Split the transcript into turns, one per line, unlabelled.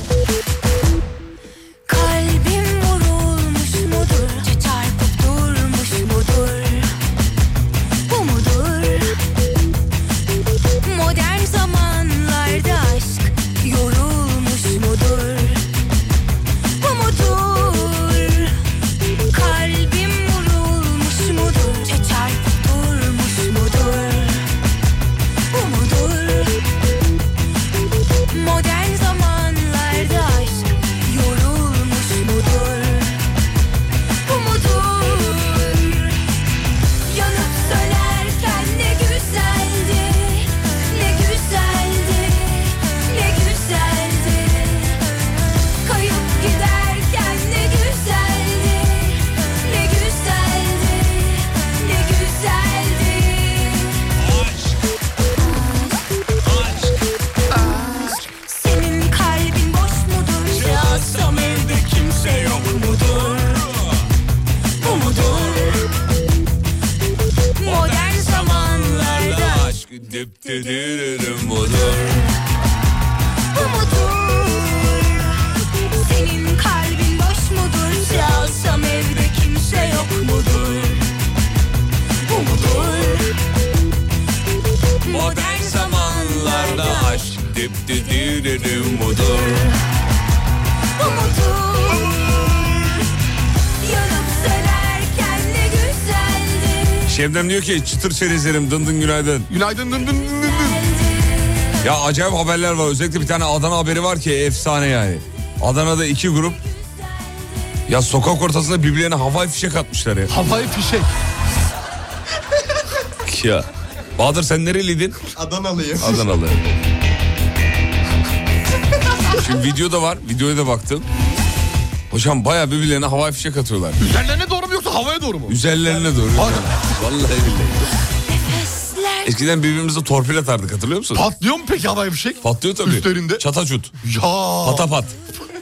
Kalbim vurulmuş mudur? Çarpıp durmuş mudur? Bu mudur? Modern zamanlarda aşk yorulmuş mudur? Bu mudur? Kalbim vurulmuş mudur? Çarpıp durmuş mudur? Bu mudur? Modern zamanlarda aşk yorulmuş mudur? Bu mudur? Yanıp sönerken ne güzeldi, ne güzeldi, ne güzeldi. Kayıp giderken ne güzeldi, ne güzeldi, ne güzeldi. Senin kalbin boş mudur? Yazsam evde kimse yok mudur? Bu mudur? Modern zamanlarda
Aşk dip didiririm budur.
bu mudur? Senin kalbin boş mudur? Yazsam evde kimse yok mudur? Bu mudur? Modern zamanlarda aşk
dip didiririm budur.
umudur Yanıp sönerken ne güzeldi
Şebnem diyor ki çıtır çerezlerim dındın günaydın.
Günaydın dın dın dın dın dın.
Ya acayip haberler var. Özellikle bir tane Adana haberi var ki efsane yani. Adana'da iki grup ya sokak ortasında birbirlerine havai fişek atmışlar ya.
Havai fişek.
ya. Bahadır sen nereliydin?
Adanalıyım.
Adanalı. Şimdi video da var. Videoya da baktım. Hocam bayağı birbirlerine havai fişek atıyorlar.
Üzerlerine doğru mu yoksa havaya doğru mu?
Üzerlerine doğru.
Hadi.
Vallahi billahi.
Nefesler
Eskiden birbirimize torpil atardık hatırlıyor musun?
Patlıyor mu peki havai fişek?
Patlıyor tabii.
Üstlerinde.
Çataçut.
Ya.
Patapat.